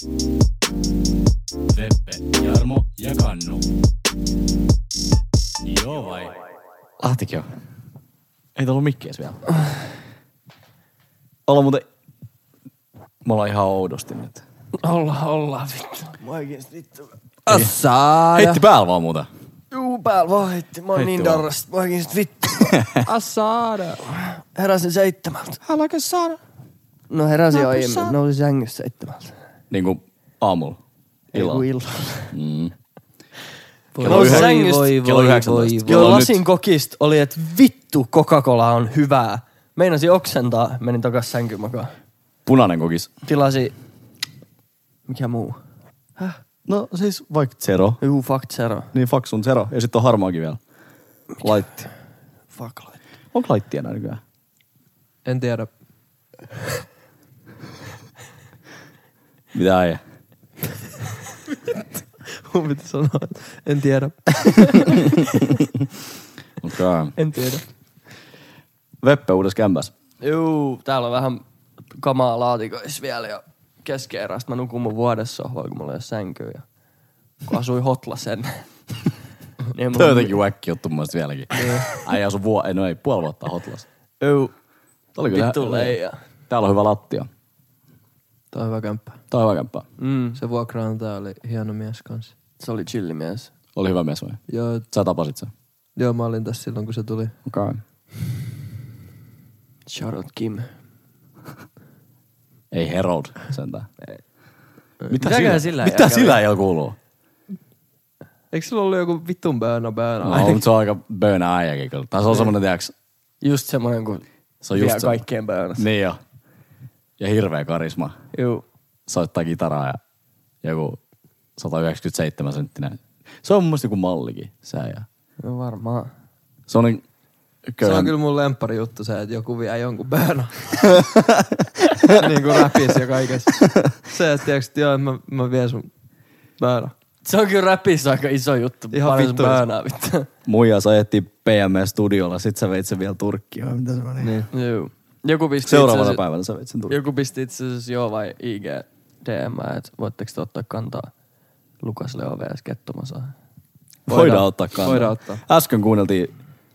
Veppe, Jarmo ja Kannu. Joo vai? Lähtikö jo? Ei tullut mikkiä vielä. Ollaan muuten... Me ollaan ihan oudosti nyt. Olla, olla, vittu. Mä oikeesti vittu. Assaada. Heitti päällä vaan muuta. Juu, päällä vaan heitti. Mä oon Heitti niin vaan. darrast. Mä oikeesti vittu. Assaada. Heräsin seitsemältä. Haluatko saada? No heräsin jo aiemmin. Nousin sängystä seitsemältä. Niinku aamulla. Ei Illalla. kun illalla. Mm. Kello Kello, yhdeksän- yhdeksän, voi, kello 19. Joo, lasin nyt- kokista oli, että vittu Coca-Cola on hyvää. Meinasin oksentaa, menin takas sänkyyn makaan. Punainen kokis. Tilasi... Mikä muu? No siis vaikka zero. Juu, fuck zero. Niin faksun zero. Ja sitten on harmaakin vielä. Laitti. Fuck light. Onko laittia enää nykyään? En tiedä. Mitä ei? Mun piti sanoa, että en tiedä. Okay. En tiedä. Veppe uudessa kämpäs. Juu, täällä on vähän kamaa laatikoissa vielä ja keskeeräistä. Mä nukun mun vuodessa sohvalla, kun mulla ei ole sänkyä. Ja kun asuin Hotlasen. niin Toi on jotenkin wack juttu mun mielestä vieläkin. Ai asu vuo... Ei, no ei, puoli vuotta hotlas. Juu, Tää oli kyllä... vittu leija. Täällä on hyvä lattia. On hyvä kämppä. On hyvä kämppä. Mm, Se vuokraantaja oli hieno mies kanssa. se oli chillimies. Oli hyvä mies vai? Joo, Sä tapasit sen. joo, mä olin tässä silloin, kun se tuli. Okei. Okay. Shout out Kim. Ei Herald sentään. Mitä Mitäköhän sillä, sillä mitä sillä ei kuuluu? Eikö sillä ollut joku vittun böönä böönä? No, mutta se on aika böönä äijäkin kyllä. Tai se on semmonen, tiiäks, Just semmonen, kun se on vie just se. kaikkeen pöydässä. Niin jo. Ja hirveä karisma. Juu. Soittaa kitaraa ja joku 197 senttinen. Se on mun mielestä joku mallikin, se äijä. No varmaan. Se on niin Se köyhän. on kyllä mun lemppari juttu se, että joku vie jonkun böönä. niin kuin räpissä ja kaikessa. Se, että tiiäks, että joo, että mä, mä vien sun böönä. Se on kyllä räpissä aika iso juttu. Ihan Paljon vittu. böönää, vittu. Muija ajettiin PMS-studiolla, sit sä veit sen vielä Turkkiin. vai Mitä se meni? Niin. Juu. Joku pisti Seuraavana itse asiassa- päivänä sä veit sen Turkkiin. Joku pisti itse asiassa joo vai IG DM, että voitteko te ottaa kantaa Lukas Leo vs. Kettomasaa. Voidaan, ottaa kantaa. Voidaan ottaa. Äsken kuunneltiin